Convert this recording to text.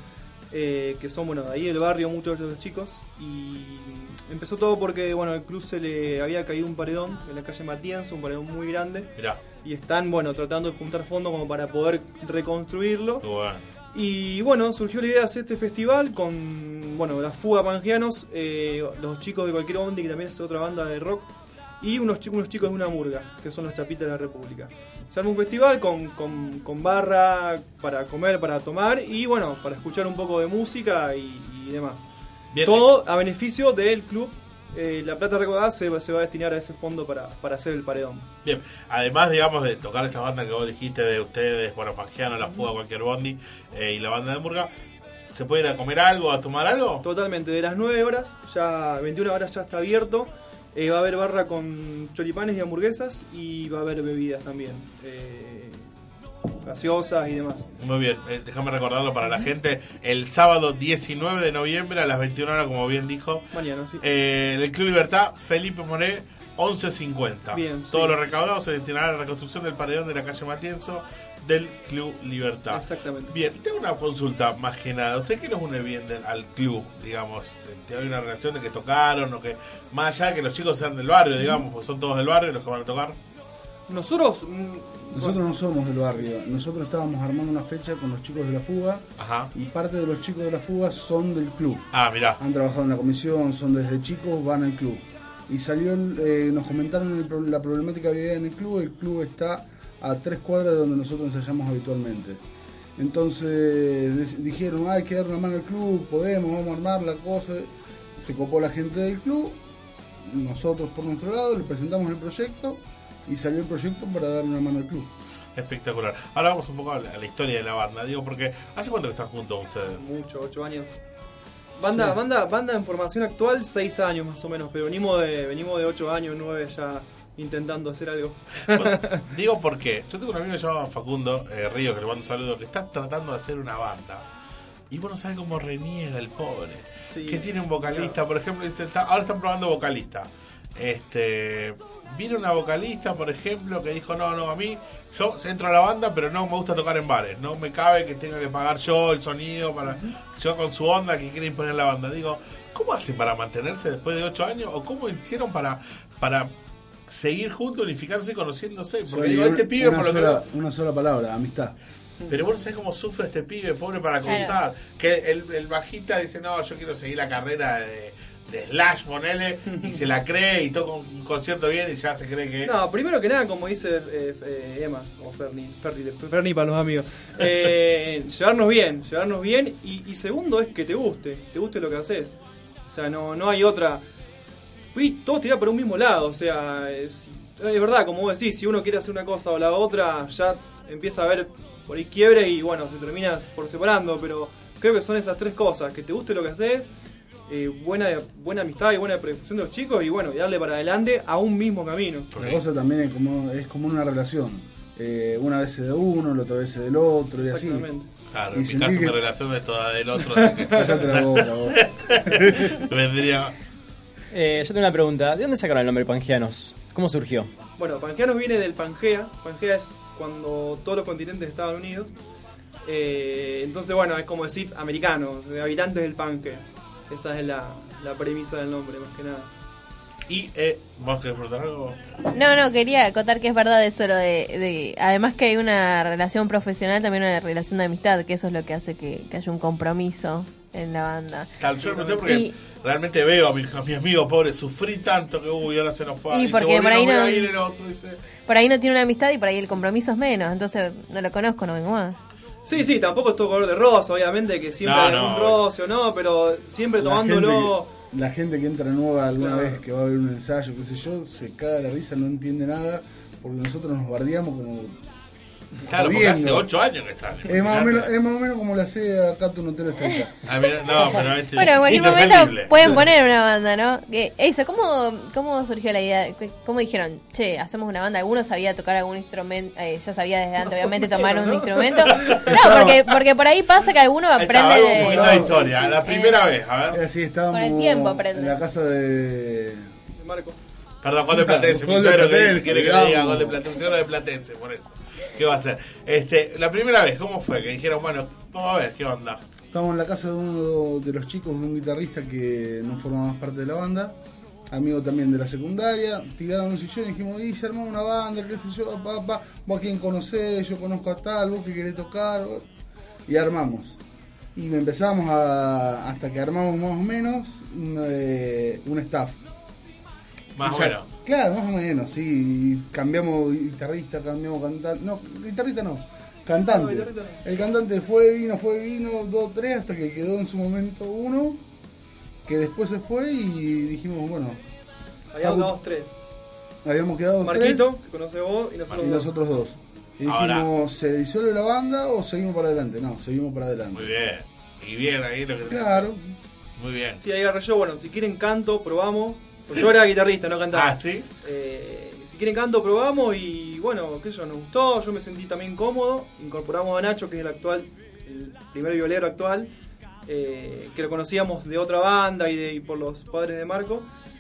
eh, que son, bueno, de ahí del barrio, muchos de los chicos. Y empezó todo porque, bueno, al club se le había caído un paredón en la calle Matías, un paredón muy grande. Mirá. Y están, bueno, tratando de juntar fondos como para poder reconstruirlo. Bueno. Y bueno, surgió la idea de hacer este festival con, bueno, la fuga Pangeanos, eh, los chicos de cualquier bondi, que también es otra banda de rock, y unos, chi- unos chicos de una murga, que son los chapitas de la República. Se arma un festival con, con- con barra para comer, para tomar, y bueno, para escuchar un poco de música y, y demás. Todo a beneficio del club. Eh, la plata recaudada se, va- se va a destinar a ese fondo para, para hacer el paredón. Bien, además, digamos, de tocar estas bandas que vos dijiste de ustedes, bueno, Pangeano, La Fuga, cualquier Bondi, eh, y la banda de Murga, ¿se puede ir a comer algo, a tomar algo? Totalmente, de las 9 horas, ya 21 horas ya está abierto. Eh, va a haber barra con choripanes y hamburguesas y va a haber bebidas también. eh, gaseosas y demás. Muy bien, eh, déjame recordarlo para la gente. El sábado 19 de noviembre a las 21 horas, como bien dijo. Mañana, sí. eh, en el Club Libertad, Felipe Moré, 11.50. Bien, Todo sí. lo recaudado se destinará a la reconstrucción del paredón de la calle Matienzo del Club Libertad. Exactamente. Bien, tengo una consulta más que nada. ¿Usted qué nos une bien del- al club, digamos? ¿Te, te hay una relación de que tocaron o que, más allá de que los chicos sean del barrio, digamos, pues son todos del barrio los que van a tocar? Nosotros, Nosotros no somos del barrio, nosotros estábamos armando una fecha con los chicos de la fuga Ajá. y parte de los chicos de la fuga son del club. Ah, mirá. Han trabajado en la comisión, son desde chicos, van al club. Y salió, eh, nos comentaron el pro- la problemática que había en el club, el club está a tres cuadras de donde nosotros ensayamos habitualmente. Entonces de- dijeron, "Ah, hay que dar una mano al club, podemos, vamos a armar la cosa. Se copó la gente del club, nosotros por nuestro lado le presentamos el proyecto y salió el proyecto para darle una mano al club. Espectacular. Ahora vamos un poco a la, a la historia de la banda, digo, porque ¿hace cuánto que están juntos ustedes? mucho, 8 años. Banda, Sí. banda, banda en formación actual, 6 años más o menos, pero venimos de, venimos de 8 años, 9 ya intentando hacer algo. Digo porque yo tengo un amigo que se llama Facundo eh, Río, que le mando un saludo, que está tratando de hacer una banda. Y vos no sabés cómo reniega el pobre. Que tiene un vocalista, por ejemplo, dice, "Está- ahora están probando vocalista. Este, vino una vocalista, por ejemplo, que dijo, no, no, a mí, yo entro a la banda, pero no me gusta tocar en bares. No me cabe que tenga que pagar yo el sonido para yo con su onda que quiere imponer la banda. Digo, ¿cómo hacen para mantenerse después de ocho años? ¿O cómo hicieron para, para seguir juntos, unificarse y conociéndose? Porque Soy digo, un- este pibe una por lo que... sola- una sola palabra, amistad. Pero vos no sabés cómo sufre este pibe, pobre, para Claro. contar. Que el, el bajista dice, no, yo quiero seguir la carrera de, de Slash, ponele, y se la cree y toca un concierto bien y ya se cree que... No, primero que nada, como dice eh, eh, Emma, o Ferni, Ferni, Ferni para los amigos, eh, llevarnos bien, llevarnos bien y, y segundo es que te guste, te guste lo que haces. O sea, no, no hay otra... Y todos tirar por un mismo lado, o sea, es, es verdad, como vos decís, si uno quiere hacer una cosa o la otra, ya empieza a haber por ahí quiebres y bueno, se terminas por separando, pero creo que son esas tres cosas, que te guste lo que haces, eh, buena, buena amistad y buena predisposición de los chicos y bueno, y darle para adelante a un mismo camino. La cosa también es como, es como una relación. Eh, una vez es de uno, la otra vez es del otro y así. Exactamente. Claro, Y en mi sentí caso que- mi relación es toda del otro. así que- Cállate la boca, vos. Vendría... Eh, yo tengo una pregunta. ¿De dónde sacaron el nombre Pangianos? ¿Cómo surgió? Bueno, Pangeanos viene del Pangea. Pangea es cuando todos los continentes estaban unidos. Eh, entonces, bueno, es como decir americanos, de habitantes del Pangea. Esa es la, la premisa del nombre, más que nada. Y, eh, ¿vos querés preguntar algo? No, no, quería contar que es verdad eso, lo de, de- Además que hay una relación profesional, también una relación de amistad, que eso es lo que hace que, que haya un compromiso en la banda. Claro, yo le pregunté porque Y- realmente veo a, mi- a mis amigos pobres sufrir tanto que, uy, ahora se nos fue. Y se porque volvió, por ahí voy a no- ir el otro, dice. Por ahí no tiene una amistad y por ahí el compromiso es menos, entonces no lo conozco, no vengo más. Sí, sí, tampoco es todo color de rosa, obviamente, que siempre No, hay no, un roce o no, pero siempre La gente tomándolo la gente que entra nueva alguna Claro. vez que va a ver un ensayo, qué sé yo, se caga de la risa, no entiende nada, porque nosotros nos bardeamos como. Claro, porque jodiendo. hace 8 años que están. Es más, o menos, es más o menos como la hace acá tu notero está acá. Ah, mira, no, pero este- Bueno, en cualquier momento indefendible. pueden poner una banda, ¿no? Que- Eso, ¿cómo, ¿cómo surgió la idea? ¿Qué- ¿Cómo dijeron, che, hacemos una banda? ¿Alguno sabía tocar algún instrumento? Eh, yo sabía desde antes, obviamente, tomar un instrumento. No, porque, porque por ahí pasa que alguno aprende Estaba de- Eh, un poquito de historia, la primera vez, a ver. Así estábamos Con el tiempo aprende. en la casa de. Perdón, gol de Platense, mi Gol de suegro que Platense, dice, quiere que le diga digamos. gol de Platense, mi suegro de Platense, por eso. ¿Qué va a hacer? Este, la primera vez, ¿cómo fue? Que dijeron, bueno, vamos a ver, ¿qué onda? Estábamos en la casa de uno de los chicos, de un guitarrista que no formaba más parte de la banda, amigo también de la secundaria, tiraron un sillón y dijimos, y se armó una banda, qué sé yo, papá, vos a quién conocés, yo conozco a tal, vos que querés tocar, vos". y armamos. Y empezamos a, hasta que armamos más o menos un, eh, un staff. Más Y o ya- menos. Claro, más o menos, sí. y Cambiamos guitarrista, cambiamos cantante. No, guitarrista no. No, Cantante. Ah, guitarrista El cantante fue, vino, fue, vino, dos, tres, hasta que quedó en su momento uno, que después se fue y dijimos, bueno, Habíamos Facu- dos, tres. habíamos quedado Marquito, que conoce vos, y tres nosotros y dos. los otros dos. Y Ahora. dijimos, ¿se disuelve la banda o seguimos para adelante? No, seguimos para adelante. Muy bien. Y bien ahí lo que tenés. Claro. Muy bien. Sí, ahí agarré yo, bueno, si quieren canto, probamos. Pues yo era guitarrista, no cantaba. Ah, ¿sí? Eh, si quieren canto, probamos y bueno, qué sé yo, nos gustó, yo me sentí también cómodo. Incorporamos a Nacho, que es el actual, el primer violero actual, eh, que lo conocíamos de otra banda y, de, y por los padres de Marco.